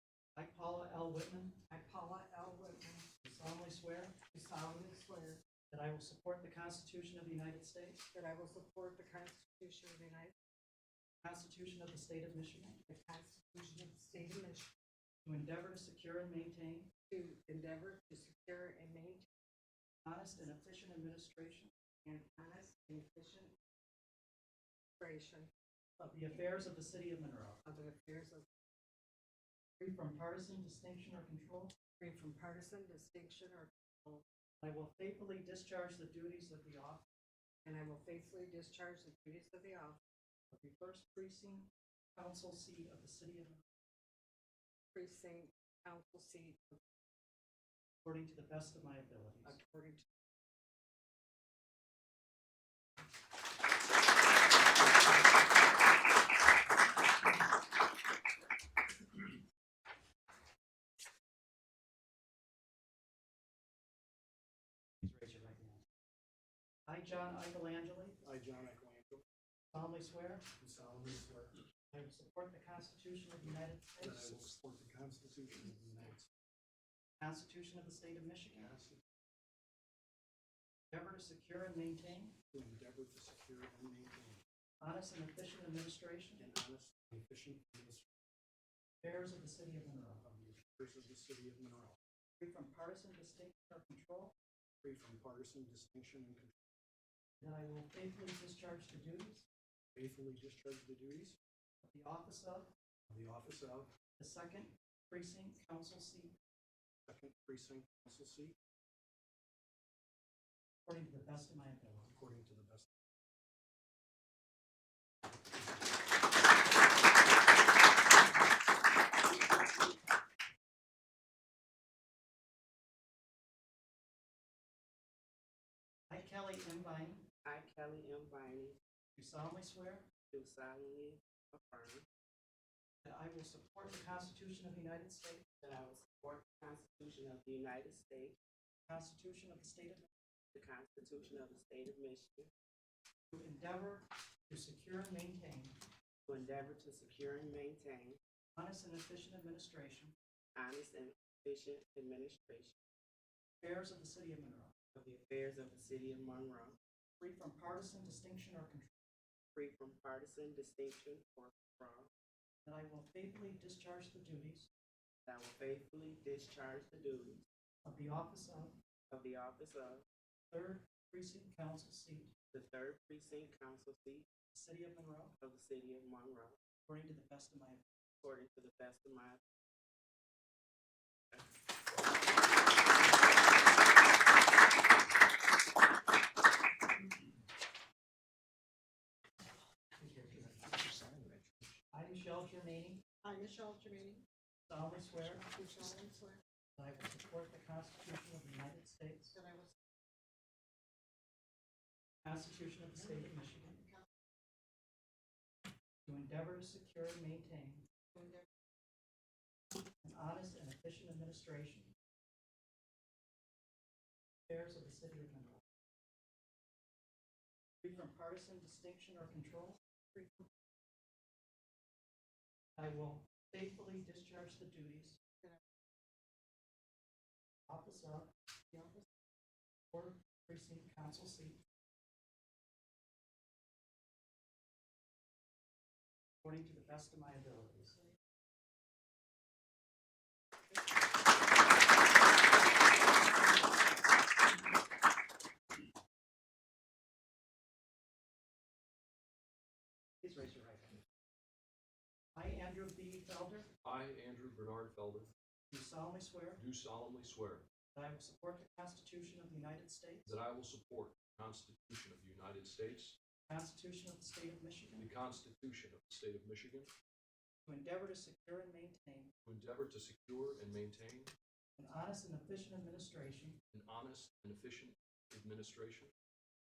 L. Whitman. I, Paula L. Whitman. Do solemnly swear do solemnly swear that I will support the Constitution of the United States, that I will support the Constitution of the United the Constitution of the State of Michigan, the Constitution of the State of Michigan, to endeavor to secure and maintain to endeavor to secure and maintain honest and efficient administration an honest and efficient administration of the affairs of the City of Monroe, of the affairs of, free from partisan distinction or control. free from partisan distinction or, I will faithfully discharge the duties of the office and I will faithfully discharge the duties of the office of the First Precinct Council seat of the City of Monroe precinct council seat according to the best of my abilities. according to Please raise your right hand. I, John Icolangelo, I, John Echolandro, solemnly swear do solemnly swear that I will support the Constitution of the United I will States, support the Constitution of the United States, the Constitution of the State of Michigan, to endeavor to secure and maintain endeavor to secure and maintain honest and efficient administration an honest and efficient administration affairs of the City of Monroe, of the affairs of the city of Monroe, free from partisan distinction or control, free from partisan distinction and control, that I will faithfully discharge the duties faithfully discharge the duties of the office of of the office of the Second Precinct Council seat Second Precinct Council seat according to the best of my ability. according to the best. I, Kelly M. Bynum, I, Kelly M. Viney, do solemnly swear do solemnly affirm that I will support the Constitution of the United States, that I will support the Constitution of the United States, the Constitution of the State of the Constitution of the State of Michigan, to endeavor to secure and maintain to endeavor to secure and maintain honest and efficient administration honest and efficient administration affairs of the city of Monroe, of the affairs of the city of Monroe, free from partisan distinction or control, free from partisan distinction or fraud, that I will faithfully discharge the duties that I will faithfully discharge the duties of the office of of the office of Third Precinct Council seat, the Third Precinct Council seat the city of Monroe, of the city of Monroe, according to the best of my ability. according to the best of my I, Michelle Germaine, I, Michelle Tremaine, solemnly swear do solemnly swear that I will support the Constitution of the United States, that I will the Constitution of the State of Michigan, to endeavor to secure and maintain endeavor an honest and efficient administration affairs of the city of Monroe. Free from partisan distinction or control. free from- I will faithfully discharge the duties office of the office or precinct council seat according to the best of my abilities. Please raise your right hand. I, Andrew B. Felder, I, Andrew Bernard Felder, do solemnly swear do solemnly swear that I will support the Constitution of the United States, that I will support the Constitution of the United States, the Constitution of the State of Michigan, the Constitution of the State of Michigan, to endeavor to secure and maintain to endeavor to secure and maintain an honest and efficient administration an honest and efficient administration